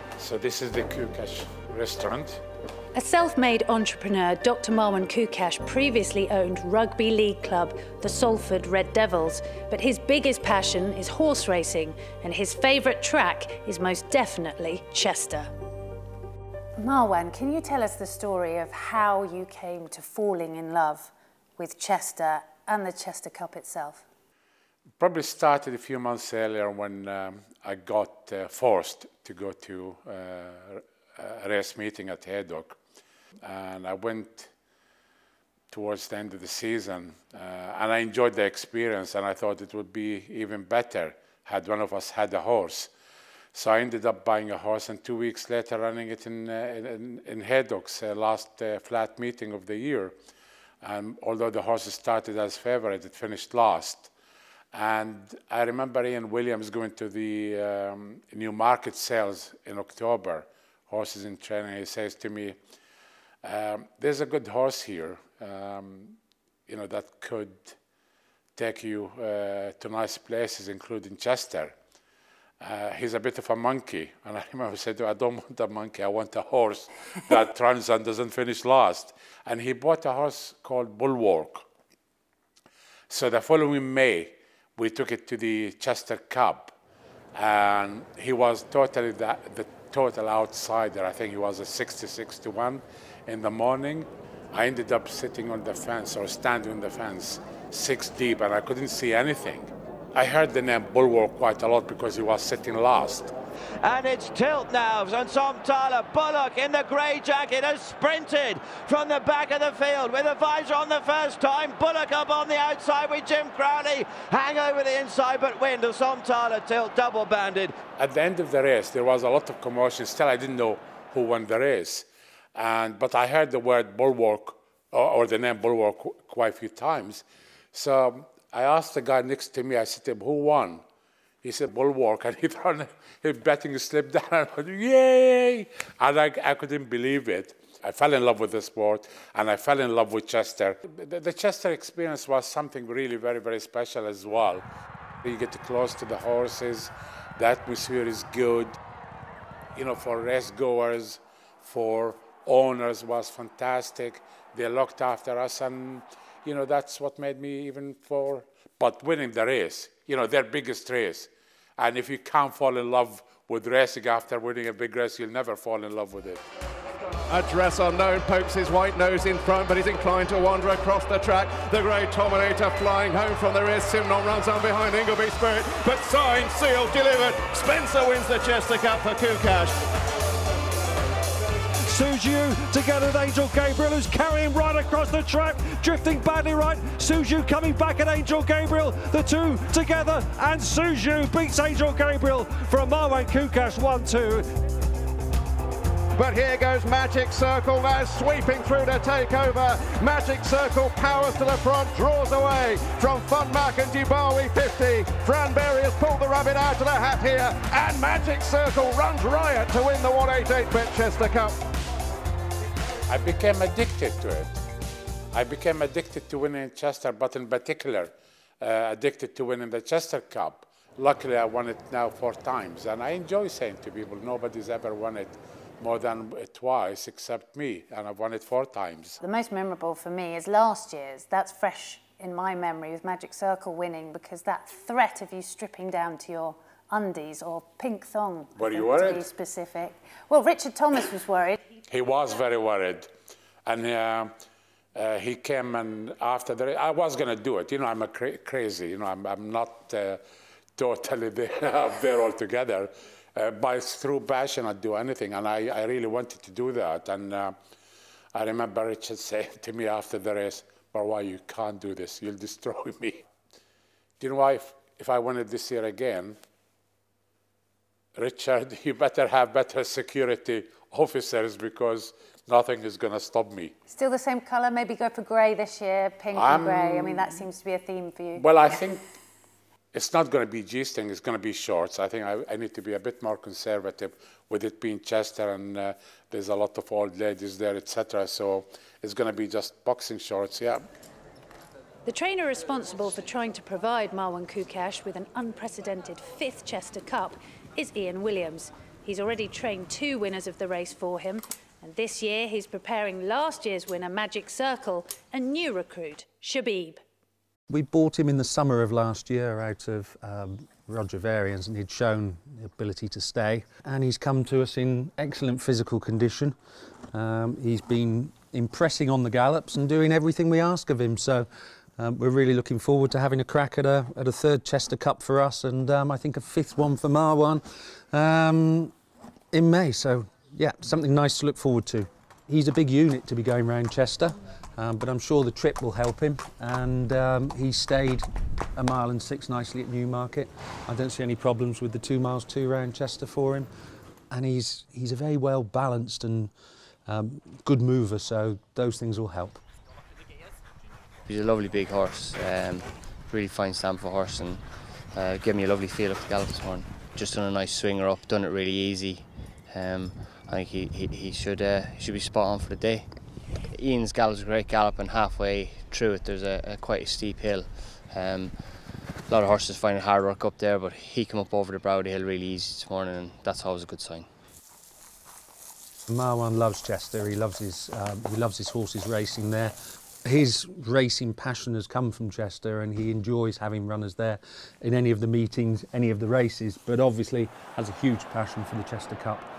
So this is the Kukash restaurant. A self-made entrepreneur, Dr. Marwan Koukash previously owned rugby league club the Salford Red Devils, but his biggest passion is horse racing, and his favourite track is most definitely Chester. Marwan, can you tell us the story of how you came to falling in love with Chester and the Chester Cup itself? Probably started a few months earlier when um, I got uh, forced to go to uh, a race meeting at Haydock and I went towards the end of the season, uh, and I enjoyed the experience, and I thought it would be even better had one of us had a horse. So I ended up buying a horse, and two weeks later, running it in uh, in, in Haydock's uh, last uh, flat meeting of the year. And although the horse started as favorite, it finished last. And I remember Ian Williams going to the um, Newmarket sales in October, horses in training. He says to me, um, there's a good horse here, um, you know, that could take you uh, to nice places, including Chester. Uh, he's a bit of a monkey. And I remember said, I don't want a monkey, I want a horse that runs and doesn't finish last. And he bought a horse called Bulwark. So the following May, we took it to the Chester Cup. And he was totally the, the total outsider. I think he was a 66 to 1 in the morning. I ended up sitting on the fence or standing on the fence six deep and I couldn't see anything. I heard the name Bulwark quite a lot because he was sitting last. And it's tilt now, and Tom Tyler Bulwark in the grey jacket has sprinted from the back of the field with a visor on the first time. Bulwark up on the outside with Jim Crowley. Hang over the inside, but win to Tom Tyler tilt double banded. At the end of the race, there was a lot of commotion. Still, I didn't know who won the race. And, but I heard the word bulwark or, or the name bulwark quite a few times. So I asked the guy next to me, I said to him, who won? He said, bulwark. And he thought his betting slipped down. And I went, yay! And I, I couldn't believe it. I fell in love with the sport and I fell in love with Chester. The, the, Chester experience was something really very, very special as well. You get close to the horses, the atmosphere is good. You know, for race goers, for owners was fantastic. They looked after us, and you know that's what made me even for. But winning the race, you know, their biggest race, and if you can't fall in love with racing after winning a big race, you'll never fall in love with it. Address Unknown pokes his white nose in front, but he's inclined to wander across the track. The great Terminator flying home from the race. Simenon runs on behind Ingleby Spirit, but signed, sealed, delivered. Spencer wins the Chester Cup for Koukash. Suegioo together with Angel Gabriel, who's carrying right across the track, drifting badly right. Suegioo coming back at Angel Gabriel. The two together, and Suegioo beats Angel Gabriel from Marwan Koukash 1-2. But here goes Magic Circle now sweeping through to take over. Magic Circle powers to the front, draws away from Fun Mac and Dubawi 50. Fran Berry has pulled the rabbit out of the hat here, and Magic Circle runs riot to win the 188 Chester Cup. I became addicted to it. I became addicted to winning Chester, but in particular, uh, addicted to winning the Chester Cup. Luckily, I won it now four times, and I enjoy saying to people, nobody's ever won it more than twice except me, and I've won it four times. The most memorable for me is last year's. That's fresh in my memory with Magic Circle winning because that threat of you stripping down to your undies or pink thong. Were you worried? To be specific. Well, Richard Thomas was worried. He was very worried. And uh, uh, he came and after the I was going to do it. You know, I'm a cra crazy. You know, I'm, I'm not uh, totally there, up there altogether. Uh, by through passion, I'd do anything. And I, I really wanted to do that. And uh, I remember Richard saying to me after the race, but why you can't do this? You'll destroy me. Do you know why? If, if I won it this year again, Richard, you better have better security officers because nothing is going to stop me. Still the same colour? Maybe go for grey this year, pink I'm, and grey. I mean, that seems to be a theme for you. Well, I think it's not going to be G-string, it's going to be shorts. I think I, I, need to be a bit more conservative with it being Chester and uh, there's a lot of old ladies there, etc. So it's going to be just boxing shorts, yeah. The trainer responsible for trying to provide Marwan Koukash with an unprecedented fifth Chester Cup is Ian Williams. He's already trained two winners of the race for him, and this year he's preparing last year's winner, Magic Circle, and new recruit, Shabib. We bought him in the summer of last year out of um, Roger Varian's and he'd shown the ability to stay and he's come to us in excellent physical condition. Um, he's been impressing on the gallops and doing everything we ask of him so um, we're really looking forward to having a crack at a, at a third Chester Cup for us and um, I think a fifth one for Marwan um, in May so yeah something nice to look forward to. He's a big unit to be going around Chester um, but I'm sure the trip will help him. And um, he stayed a mile and six nicely at Newmarket. I don't see any problems with the two miles two round Chester for him. And he's, he's a very well balanced and um, good mover, so those things will help. He's a lovely big horse, um, really fine stamp for horse, and uh, gave me a lovely feel up the gallop this morning. Just done a nice swinger up, done it really easy. Um, I think he, he, he should uh, should be spot on for the day. Ian's gallop's a great gallop and halfway through it there's a, a quite a steep hill. Um, a lot of horses find it hard work up there but he came up over the brow of the hill really easy this morning and that's always a good sign. Marwan loves Chester, he loves his, um, he loves his horses racing there. His racing passion has come from Chester and he enjoys having runners there in any of the meetings, any of the races, but obviously has a huge passion for the Chester Cup.